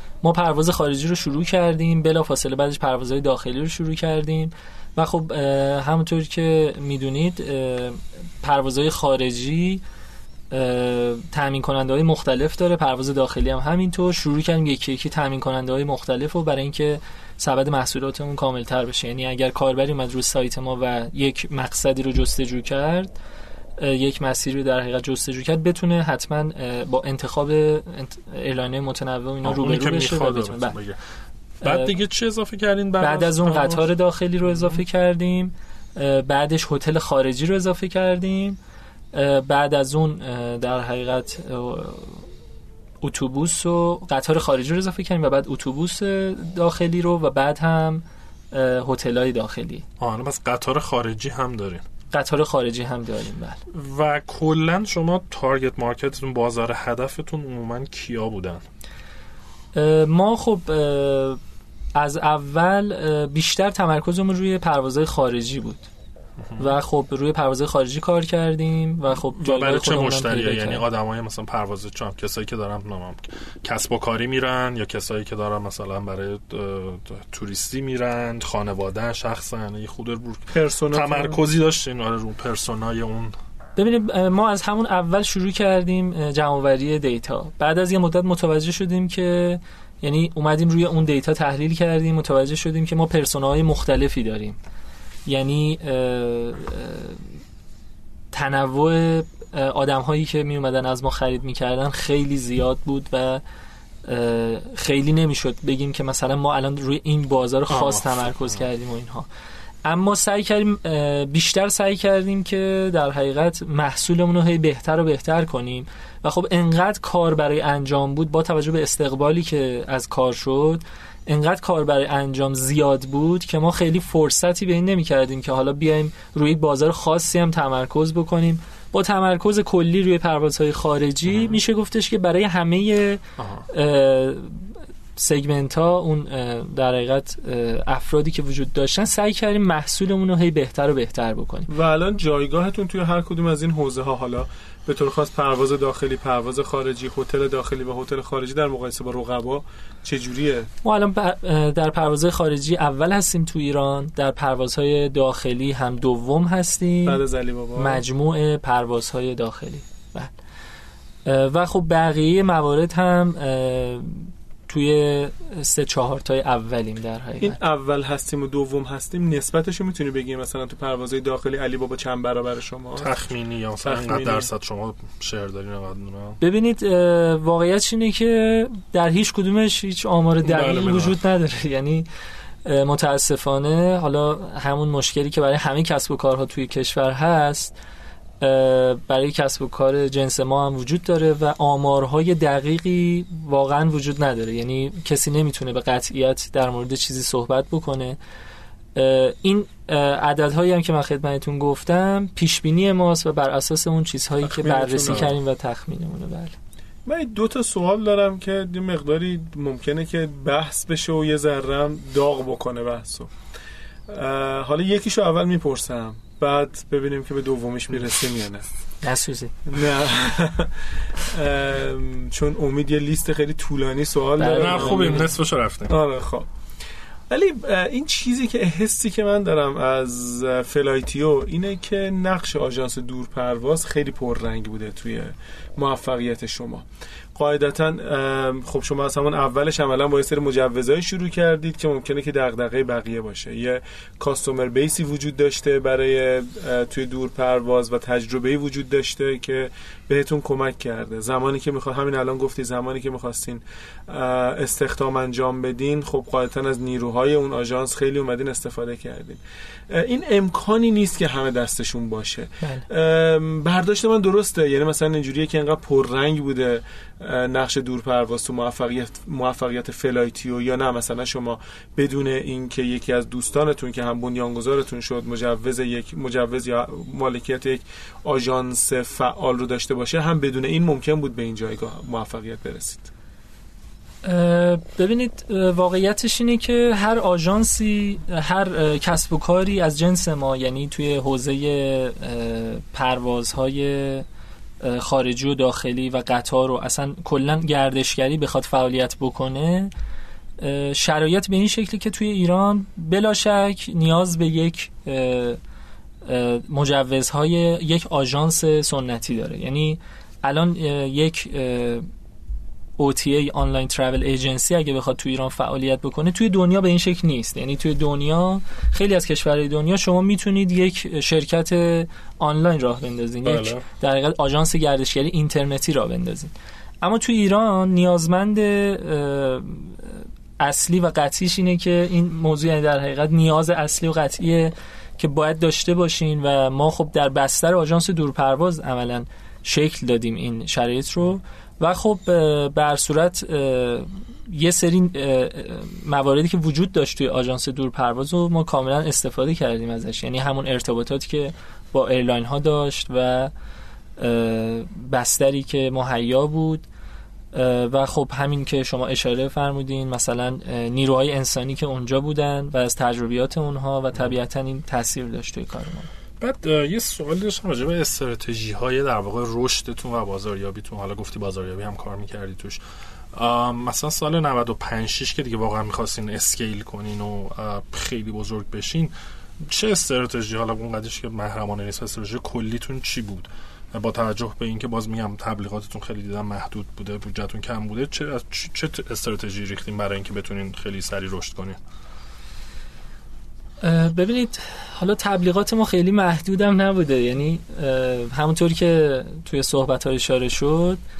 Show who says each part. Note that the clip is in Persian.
Speaker 1: ما پرواز خارجی رو شروع کردیم بلا فاصله بعدش پروازهای داخلی رو شروع کردیم و خب همونطور که می‌دونید پروازهای خارجی تامین کننده های مختلف داره پرواز داخلی هم همینطور. شروع کردیم یکی یکی تامین کننده های مختلف و برای اینکه سبد محصولاتمون کامل تر بشه. یعنی اگر کاربری اومد روی سایت ما و یک مقصدی رو جستجو کرد یک مسیری رو در حقیقت جستجو کرد بتونه حتما با انتخاب اعلانه متنوع اینا روبرو بشه و بتونه
Speaker 2: بله. بعد دیگه چه اضافه کردین بعد
Speaker 1: از اون قطار داخلی رو اضافه کردیم. بعدش هتل خارجی رو اضافه کردیم. بعد از اون در حقیقت اتوبوس و قطار خارجی رو اضافه کردیم و بعد اتوبوس داخلی رو و بعد هم های داخلی.
Speaker 2: آه بس قطار خارجی هم داریم.
Speaker 1: قطار خارجی هم داریم بله.
Speaker 2: و کلا شما تارگت مارکتتون بازار هدفتون عموما کیا بودن؟
Speaker 1: ما خب از اول بیشتر تمرکزمون روی پروازهای خارجی بود. و خب روی پرواز خارجی کار کردیم و خب
Speaker 2: برای چه مشتری؟ یعنی آدمای مثلا پرواز چام کسایی که دارن نامم کسب و کاری میرن یا کسایی که دارن مثلا برای توریستی میرن خانواده شخصا یه خود تمرکزی داشتین آره رو پرسونای اون.
Speaker 1: ببینید ما از همون اول شروع کردیم جمعآوری دیتا. بعد از یه مدت متوجه شدیم که یعنی اومدیم روی اون دیتا تحلیل کردیم متوجه شدیم که ما پرسونای مختلفی داریم. یعنی تنوع آدم هایی که می اومدن از ما خرید می‌کردن خیلی زیاد بود و خیلی نمی‌شد بگیم که مثلا ما الان روی این بازار خاص تمرکز کردیم و اینها. اما سعی کردیم بیشتر سعی کردیم که در حقیقت محصولمون رو هی بهتر و بهتر کنیم. و خب انقدر کار برای انجام بود با توجه به استقبالی که از کار شد انقدر کار برای انجام زیاد بود که ما خیلی فرصتی به این نمی کردیم که حالا بیایم روی بازار خاصی هم تمرکز بکنیم. با تمرکز کلی روی پروازهای خارجی میشه گفتش که برای همه سگمنت ها اون در حقیقت افرادی که وجود داشتن سعی کردیم محصولمون رو هی بهتر و بهتر بکنیم.
Speaker 3: و الان جایگاهتون توی هر کدوم از این حوزه ها حالا به طور خاص پرواز داخلی پرواز خارجی هتل داخلی و هتل خارجی در مقایسه با رقبا چجوریه؟
Speaker 1: ما الان در پروازهای خارجی اول هستیم تو ایران در پروازهای داخلی هم دوم هستیم.
Speaker 3: بعد از علی بابا.
Speaker 1: مجموع پروازهای داخلی. بله. و خب بقیه موارد هم توی سه چهار تای اولیم در حقیقت.
Speaker 3: این اول هستیم و دوم هستیم نسبتشو می‌تونی بگی؟ مثلا تو پروازهای داخلی علی بابا چند برابر شما؟
Speaker 2: تخمینی یا مثلا درصد شما شهر دارین
Speaker 1: ببینید واقعیت اینه که در هیچ کدومش هیچ آمار دقیقی بله. وجود نداره. یعنی متاسفانه حالا همون مشکلی که برای همه کسب و کارها توی کشور هست برای کسب و کار جنس ما هم وجود داره و آمارهای دقیقی واقعا وجود نداره. یعنی کسی نمی‌تونه به قطعیت در مورد چیزی صحبت بکنه. این عددهایی هم که من خدمتتون گفتم پیش بینی ماست و بر اساس اون چیزهایی که بررسی کردیم و تخمینمونه بله.
Speaker 3: من دو تا سوال دارم که یه مقداری ممکنه که بحث بشه و یه ذرم داغ بکنه بحثو. حالا یکیشو اول می‌پرسم. بعد ببینیم که به دومیش می‌رسیم یا نه.
Speaker 1: نسوزی
Speaker 3: نه. چون امید یه لیست خیلی طولانی سوال
Speaker 2: داره. نه خوبیم. نصفشو رفتیم.
Speaker 3: آره خب. ولی این چیزی که حسی که من دارم از فلایتیو اینه که نقش آژانس دورپرواز خیلی پررنگ بوده توی موفقیت شما. قاعدتا خب شما از همون اولش عملا با یه سری مجوزهای شروع کردید که ممکنه که دغدغه بقیه باشه. یه کاستومر بیسی وجود داشته برای توی دور پرواز و تجربه وجود داشته که بهتون کمک کرده. زمانی که می‌خواد همین الان گفتی زمانی که می‌خواستین استخدام انجام بدین خب قاعدتا از نیروهای اون آژانس خیلی اومدین استفاده کردین. این امکانی نیست که همه دستشون باشه. بله. برداشت من درسته. یعنی مثلا اینجوریه که انقدر پررنگ بوده نقش دورپرواز تو موفقیت موفقیت فلایتیو یا نه. مثلا شما بدون اینکه یکی از دوستانتون که هم بنیانگذارتون شد مجوز یک مجوز یا مالکیت یک آژانس فعال رو داشته باشه هم بدون این ممکن بود به این جایگاه موفقیت برسید.
Speaker 1: ببینید واقعیتش اینه که هر آژانسی هر کسب و کاری از جنس ما یعنی توی حوزه پروازهای خارجی و داخلی و قطار و اصلا کلا گردشگری بخواد فعالیت بکنه شرایط به این شکلی که توی ایران بلا شک نیاز به یک مجوزهای یک آژانس سنتی داره. یعنی الان یک OTA آنلاین ترافل ایجنسی اگه بخواد تو ایران فعالیت بکنه توی دنیا به این شکل نیست. یعنی توی دنیا خیلی از کشورهای دنیا شما می‌تونید یک شرکت آنلاین راه بندازین. بله. یک در حقیقت آژانس گردشگری اینترنتی راه بندازین. اما توی ایران نیازمند اصلی و قطعیش اینه که این موضوع یعنی در حقیقت نیاز اصلی و قطعیه که باید داشته باشین و ما خب در بستر آژانس دورپرواز عملا شکل دادیم این شرایط رو. و خب بر صورت یه سری مواردی که وجود داشت توی آژانس دورپرواز رو ما کاملا استفاده کردیم ازش. یعنی همون ارتباطاتی که با ایرلاین ها داشت و بستری که مهیا بود. و خب همین که شما اشاره فرمودین مثلا نیروهای انسانی که اونجا بودن و از تجربیات اونها و طبیعتا این تاثیر داشت توی کار ما
Speaker 2: بعد یه سوال داشتم راجع به استراتژی های در واقع رشدتون و بازاریابیتون. حالا گفتی بازاریابی هم کار می‌کردی توش. مثلا سال 95 6 که دیگه واقعا می‌خواستین اسکیل کنین و خیلی بزرگ بشین چه استراتژی؟ حالا اونقدرش که محرمانه نیست استراتژی کلیتون چی بود؟ با توجه به اینکه باز میگم تبلیغاتتون خیلی دیدم محدود بوده بودجهتون کم بوده چه چه استراتژی ریختین برای اینکه بتونین خیلی سریع رشد کنین؟
Speaker 1: ببینید حالا تبلیغات ما خیلی محدودم نبوده. یعنی همونطور که توی صحبت های اشاره شد